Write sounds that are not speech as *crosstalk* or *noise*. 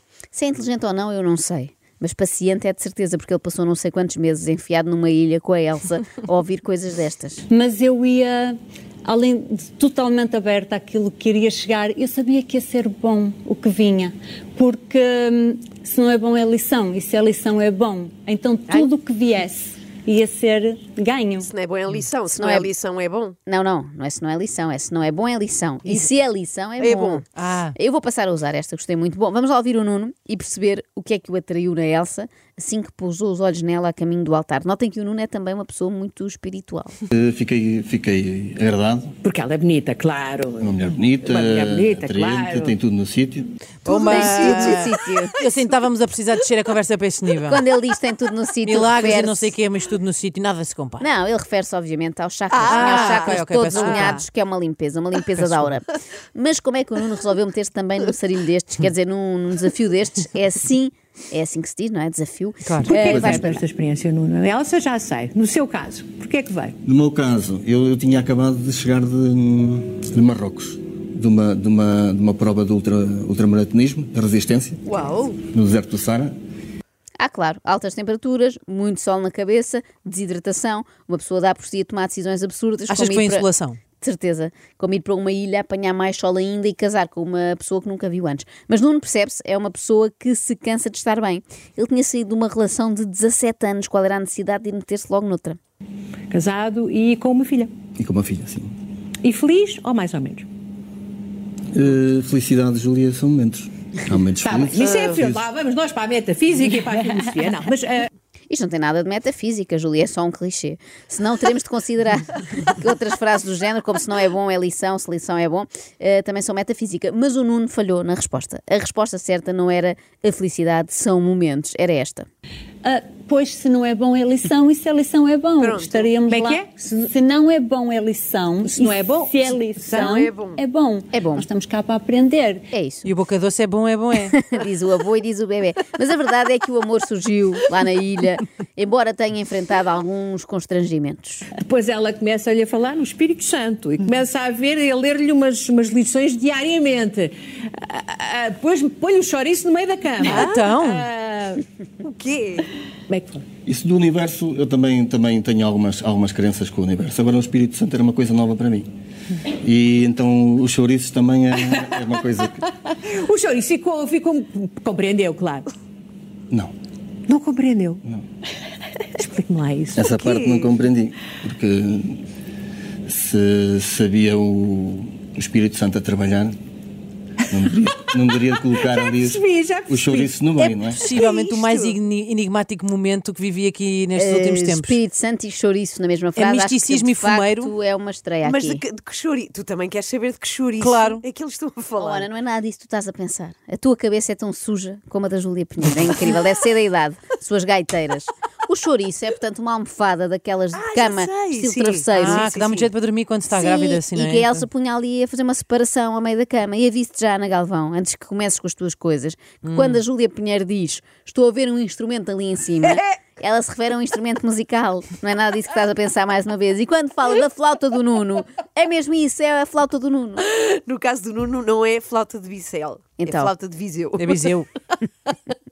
Se é inteligente ou não, eu não sei. Mas paciente é de certeza, porque ele passou não sei quantos meses enfiado numa ilha com a Elsa a ouvir coisas destas. Mas eu ia, além de totalmente aberta àquilo que iria chegar, eu sabia que ia ser bom o que vinha. Porque hum, se não é bom é lição, e se a lição é bom, então tudo o que viesse ia ser ganho. Se não é bom é lição, se não não é é- lição é bom. Não, não, não é se não é lição, é se não é bom é lição. E se é lição é, É bom. bom. Ah. Eu vou passar a usar esta, gostei muito. Bom, vamos lá ouvir o Nuno e perceber o que é que o atraiu na Elsa assim que pousou os olhos nela a caminho do altar. Notem que o Nuno é também uma pessoa muito *laughs* espiritual. Eh, Fiquei, fiquei agradado. É Porque ela é bonita, claro. Uma mulher bonita, Uma mulher bonita, atraente, claro. tem tudo no sítio. Uma... Tem tudo no sítio. *laughs* Eu sinto que estávamos a precisar de descer a conversa para este nível. Quando ele diz tem tudo no é sítio, Milagres e refere-se- não sei o quê, mas tudo no sítio, nada se compara. Não, ele refere-se obviamente aos chakras, Ah, né, aos chakras ok, ok, todos peço desculpa. alinhados, que é uma limpeza, uma limpeza da aura. Mas como é que o Nuno resolveu meter-se também num sarilho destes, quer dizer, num, num desafio destes? É assim É assim que se diz, não é? Desafio. Claro. Porquê Eh, vai que vai para explicar. esta experiência, Nuno? Elsa já sai. No seu caso, porquê é que vai? No meu caso, eu, eu tinha acabado de chegar de, de Marrocos, de uma, de uma, de uma prova de ultra, ultramaratonismo, de resistência, Uau! no deserto do Sara. Ah, claro, altas temperaturas, muito sol na cabeça, desidratação, uma pessoa dá por si a tomar decisões absurdas. Achas como que foi ir para- insolação? De certeza. Como ir para uma ilha, apanhar mais sol ainda e casar com uma pessoa que nunca viu antes. Mas Nuno percebe-se, é uma pessoa que se cansa de estar bem. Ele tinha saído de uma relação de 17 anos, qual era a necessidade de meter-se logo noutra? Casado e com uma filha. E com uma filha, sim. E feliz ou mais ou menos? Eh, felicidade, Júlia, são momentos. Há *laughs* momentos Está bem. felizes. Isso é filho. felizes. Lá vamos nós para a metafísica e para a filosofia. Não, mas ah, Isto não tem nada de metafísica, Júlia, é só um clichê. Se não, teremos de *laughs* considerar que outras frases do género, como se não é bom é lição, se lição é bom, eh, também são metafísica. Mas o Nuno falhou na resposta. A resposta certa não era a felicidade são momentos, era esta. Ah, pois se não é bom é lição e se a lição é bom, estaríamos Como é lá. que é? Se se não é bom é lição, Se não e é bom, se é se- lição, não é bom. é bom. É bom. Nós estamos cá para aprender. É *laughs* isso. E o boca doce é bom, é bom, *laughs* é. diz o avô e diz o bebê. Mas a verdade é que o amor surgiu lá na ilha, embora tenha enfrentado alguns constrangimentos. depois ela começa-lhe a falar no Espírito Santo e começa a ver e a ler-lhe umas, umas lições diariamente. Ah, ah, ah, depois põe um chouriço no meio da cama. Então. Ah, O quê? como é que foi? Isso do universo, eu também, também tenho algumas, algumas crenças com o universo. Agora, o Espírito Santo era uma coisa nova para mim. E então os chouriços também é, é uma coisa que. O chouriço ficou, ficou. Compreendeu, claro. Não, Não compreendeu? Não. Explique-me lá isso. essa parte não compreendi. Porque se sabia o, o Espírito Santo a trabalhar, não deveria, não deveria colocar Já ali percebi, já o percebi. chouriço no meio, não é? Possivelmente o mais igni- enigmático momento que vivi aqui nestes últimos Eh, tempos. É Espírito Santo e chouriço na mesma frase. acho que, misticismo de e fumeiro. facto, é uma estreia Mas de aqui. que, de que chouriço? Tu também queres saber de que chouriço Claro. é que eles estão a Oh, Ana, falar. não é nada disso que tu estás a pensar. A tua cabeça é tão suja como a da Júlia Pinheiro. É incrível, deve ser da idade. Suas gaiteiras. O chouriço é, portanto, uma almofada daquelas de Ah, já cama, sei, estilo sim. travesseiro. Ah, Sim, que sim, dá sim. muito jeito para dormir quando se está Sim, grávida, assim, não é? E que a Elsa punha ali a fazer uma separação a meio da cama. E avise já, Ana Galvão, antes que comeces com as tuas coisas, que quando a Júlia Pinheiro diz estou a ver um instrumento ali em cima, ela se refere a um instrumento musical. Não é nada disso que estás a pensar mais uma vez. E quando fala da flauta do Nuno, é mesmo isso, é a flauta do Nuno. No caso do Nuno, não é flauta de Bicel. Então. É flauta de Viseu. É Viseu.